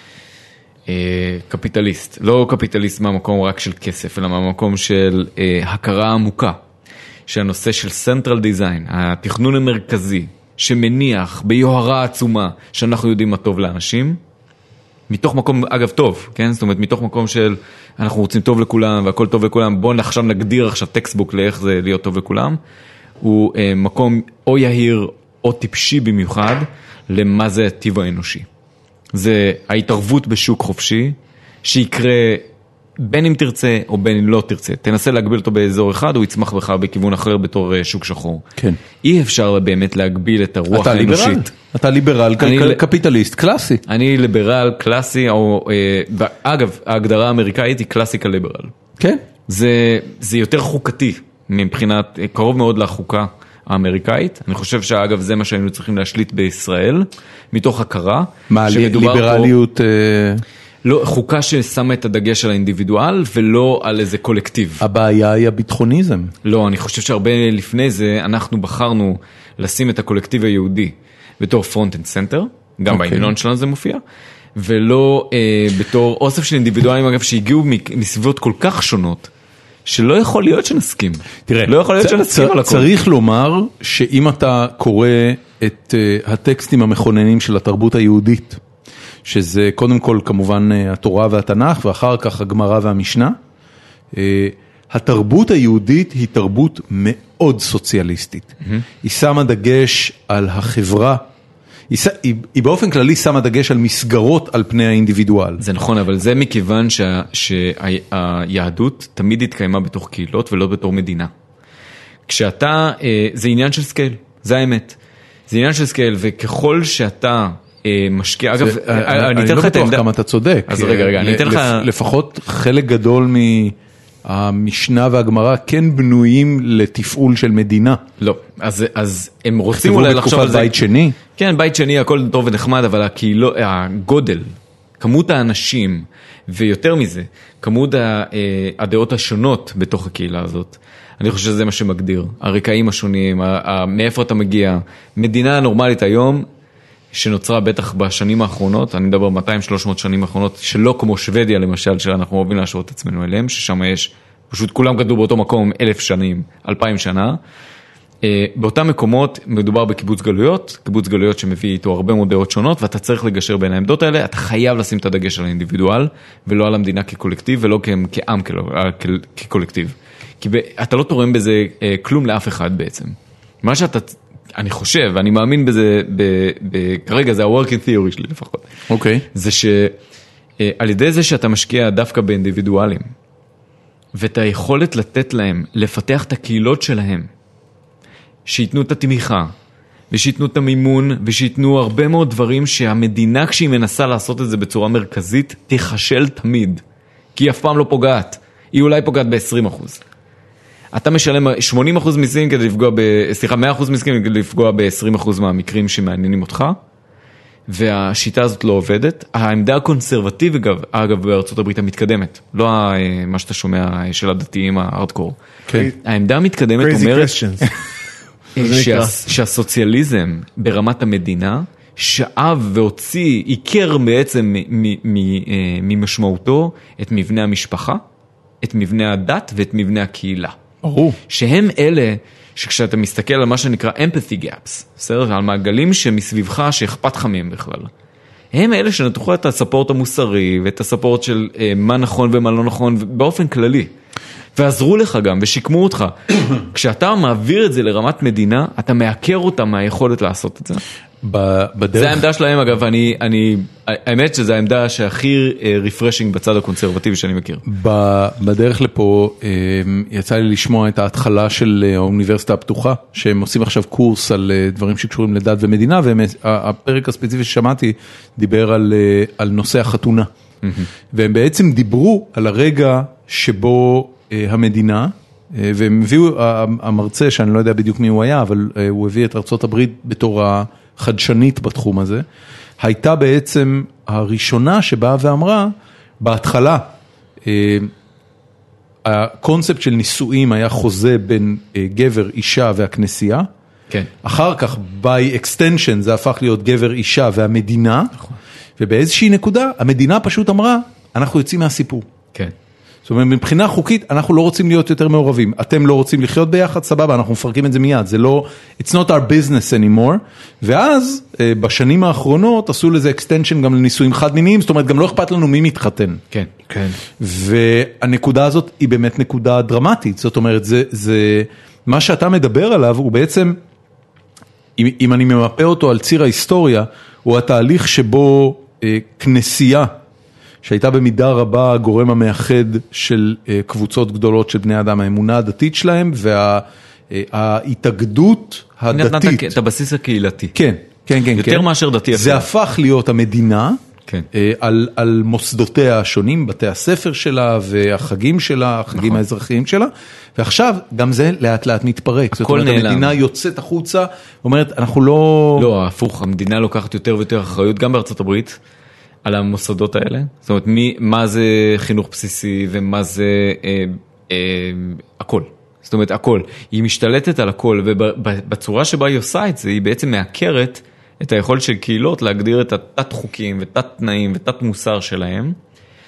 אה, קפיטליסט, לא קפיטליסט מהמקום רק של כסף, אלא מהמקום של אה, הכרה עמוקה, שהנושא של Central Design, התכנון המרכזי, שמניח ביוהרה עצומה שאנחנו יודעים מה טוב לאנשים, מתוך מקום, אגב, טוב, כן? זאת אומרת, מתוך מקום של אנחנו רוצים טוב לכולם והכל טוב לכולם, בואו עכשיו נגדיר עכשיו טקסטבוק לאיך זה להיות טוב לכולם, הוא אה, מקום או יהיר או טיפשי במיוחד למה זה הטיב האנושי. זה ההתערבות בשוק חופשי, שיקרה בין אם תרצה או בין אם לא תרצה. תנסה להגביל אותו באזור אחד, הוא יצמח בך בכיוון אחר בתור אה, שוק שחור. כן. אי אפשר באמת להגביל את הרוח אתה האנושית. ליברל, אתה ליברל, אני- כל- קפיטליסט, קלאסי. אני ליברל קלאסי, או, אה, ואגב, ההגדרה האמריקאית היא קלאסיקה ליברל. כן. זה, זה יותר חוקתי מבחינת, אה, קרוב מאוד לחוקה האמריקאית. אני חושב שאגב זה מה שהיינו צריכים להשליט בישראל, מתוך הכרה. מה, לי- שמדובר ליברליות... אה, פה, לא, חוקה ששמה את הדגש על האינדיבידואל ולא על איזה קולקטיב. הבעיה היא הביטחוניזם. לא, אני חושב שהרבה לפני זה אנחנו בחרנו לשים את הקולקטיב היהודי בתור front and center, גם okay. אוקיי. בהמנון שלנו זה מופיע, ולא אה, בתור אוסף של אינדיבידואלים אגב שהגיעו מ- מסביבות כל כך שונות, שלא יכול להיות שנסכים. לא יכול להיות צ- שנסכים צ- על הכל. צריך לומר שאם אתה קורא את אה, הטקסטים המכוננים של התרבות היהודית, שזה קודם כל כמובן אה, התורה והתנ"ך ואחר כך הגמרא והמשנה, אה, התרבות היהודית היא תרבות מאוד סוציאליסטית. Mm-hmm. היא שמה דגש על החברה, היא ש- היא היא באופן כללי שמה דגש על מסגרות על פני האינדיבידואל. זה נכון, אבל זה מכיוון שה- שהיהדות תמיד התקיימה בתוך קהילות ולא בתור מדינה. כשאתה, אה, זה עניין של סקייל, זה האמת. זה עניין של סקייל, וככל שאתה אה, משקיע, אגב, זה- אה, אני אתן לא לך את בטוח העמדה, כמה אתה צודק. אה, אז רגע, רגע, אני ל- אתן לך- לפ- לפחות חלק גדול מהמשנה והגמרא כן בנויים לתפעול של מדינה. לא, אז, אז הם רוצים תכתבו אולי לחשוב על בתקופת זה, בית שני. כן, בית שני הכל טוב ונחמד, אבל הקהילו, הגודל, כמות האנשים, ויותר מזה, כמות ה- אה, הדעות השונות בתוך הקהילה הזאת, אני חושב שזה מה שמגדיר. הרקעים השונים, ה- ה- מאיפה אתה מגיע. מדינה נורמלית היום, שנוצרה בטח בשנים האחרונות, אני מדבר 200-300 שנים האחרונות, שלא כמו שוודיה למשל, שאנחנו אוהבים להשוות את עצמנו אליהם, ששם יש, פשוט כולם גדלו באותו מקום אלף שנים, אלפיים שנה. אה, באותם מקומות מדובר בקיבוץ גלויות, קיבוץ גלויות שמביא איתו הרבה מאוד דעות שונות ואתה צריך לגשר בין העמדות האלה, אתה חייב לשים את הדגש על האינדיבידואל ולא על המדינה כקולקטיב ולא כ- כעם כל- אה, כל- כקולקטיב. כי ב- אתה לא תורם בזה אה, כלום לאף אחד בעצם. מה שאתה, אני חושב, אני מאמין בזה, ב, ב, כרגע זה ה-working theory שלי לפחות, אוקיי. זה שעל ידי זה שאתה משקיע דווקא באינדיבידואלים ואת היכולת לתת להם, לפתח את הקהילות שלהם, שייתנו את התמיכה, ושייתנו את המימון, ושייתנו הרבה מאוד דברים שהמדינה, כשהיא מנסה לעשות את זה בצורה מרכזית, תיכשל תמיד. כי היא אף פעם לא פוגעת. היא אולי פוגעת ב-20%. אתה משלם 80% מיסים כדי לפגוע ב... סליחה, 100% מיסים כדי לפגוע ב-20% מהמקרים שמעניינים אותך, והשיטה הזאת לא עובדת. העמדה הקונסרבטיבית, אגב- אגב, בארצות הברית המתקדמת, לא ה- מה שאתה שומע אה, של הדתיים הארדקור. כן. העמדה המתקדמת Crazy אומרת questions. שה- שהסוציאליזם ברמת המדינה שאב והוציא, עיקר בעצם מ- מ- מ- אה, ממשמעותו את מבנה המשפחה, את מבנה הדת ואת מבנה הקהילה. ברור. שהם אלה שכשאתה מסתכל על מה שנקרא empathy gaps, בסדר? על מעגלים שמסביבך שאכפת לך מהם בכלל. הם אלה שנתנו לך את הספורט המוסרי ואת הספורט של אה, מה נכון ומה לא נכון באופן כללי. ועזרו לך גם ושיקמו אותך. כשאתה מעביר את זה לרמת מדינה, אתה מעקר אותה מהיכולת לעשות את זה. ב- בדרך... זה העמדה שלהם אגב, אני, אני, האמת שזו העמדה שהכי רפרשינג בצד הקונסרבטיבי שאני מכיר. ב- בדרך לפה אה, יצא לי לשמוע את ההתחלה של אה, האוניברסיטה הפתוחה, שהם עושים עכשיו קורס על אה, דברים שקשורים לדת ומדינה, והפרק הספציפי ששמעתי דיבר על, אה, על נושא החתונה. והם בעצם דיברו על הרגע שבו אה, המדינה, אה, והם הביאו, ה- המרצה, שאני לא יודע בדיוק מי הוא היה, אבל אה, הוא הביא את ארה"ב בתור החדשנית בתחום הזה, הייתה בעצם הראשונה שבאה ואמרה, בהתחלה, אה, הקונספט של נישואים היה חוזה בין אה, גבר, אישה והכנסייה. כן. אחר כך, by extension, זה הפך להיות גבר, אישה והמדינה. ובאיזושהי נקודה, המדינה פשוט אמרה, אנחנו יוצאים מהסיפור. כן. זאת אומרת, מבחינה חוקית, אנחנו לא רוצים להיות יותר מעורבים. אתם לא רוצים לחיות ביחד, סבבה, אנחנו מפרקים את זה מיד. זה לא, it's not our business anymore. ואז, אה, בשנים האחרונות, עשו לזה extension גם לנישואים חד-מיניים, זאת אומרת, גם לא אכפת לנו מי מתחתן. כן. כן. והנקודה הזאת היא באמת נקודה דרמטית, זאת אומרת, זה, זה מה שאתה מדבר עליו הוא בעצם, אם, אם אני ממפה אותו על ציר ההיסטוריה, הוא התהליך שבו אה, כנסייה, שהייתה במידה רבה הגורם המאחד של אה, קבוצות גדולות של בני אדם, האמונה הדתית שלהם וההתאגדות היא נתנה את הדתית. הכ- את הבסיס הקהילתי. כן, כן, כן. יותר כן. מאשר דתי זה אפילו. הפך להיות המדינה, כן. אה, על, על מוסדותיה השונים, בתי הספר שלה והחגים שלה, החגים נכון. האזרחיים שלה, ועכשיו גם זה לאט לאט מתפרק. זאת הכל אומרת, נעלם. המדינה יוצאת החוצה, אומרת, אנחנו לא... לא, הפוך, המדינה לוקחת יותר ויותר אחריות גם בארצות הברית על המוסדות האלה. זאת אומרת, מי, מה זה חינוך בסיסי ומה זה אה, אה, הכל. זאת אומרת, הכל. היא משתלטת על הכל, ובצורה שבה היא עושה את זה, היא בעצם מעקרת את היכולת של קהילות להגדיר את התת חוקים ותת תנאים ותת מוסר שלהם.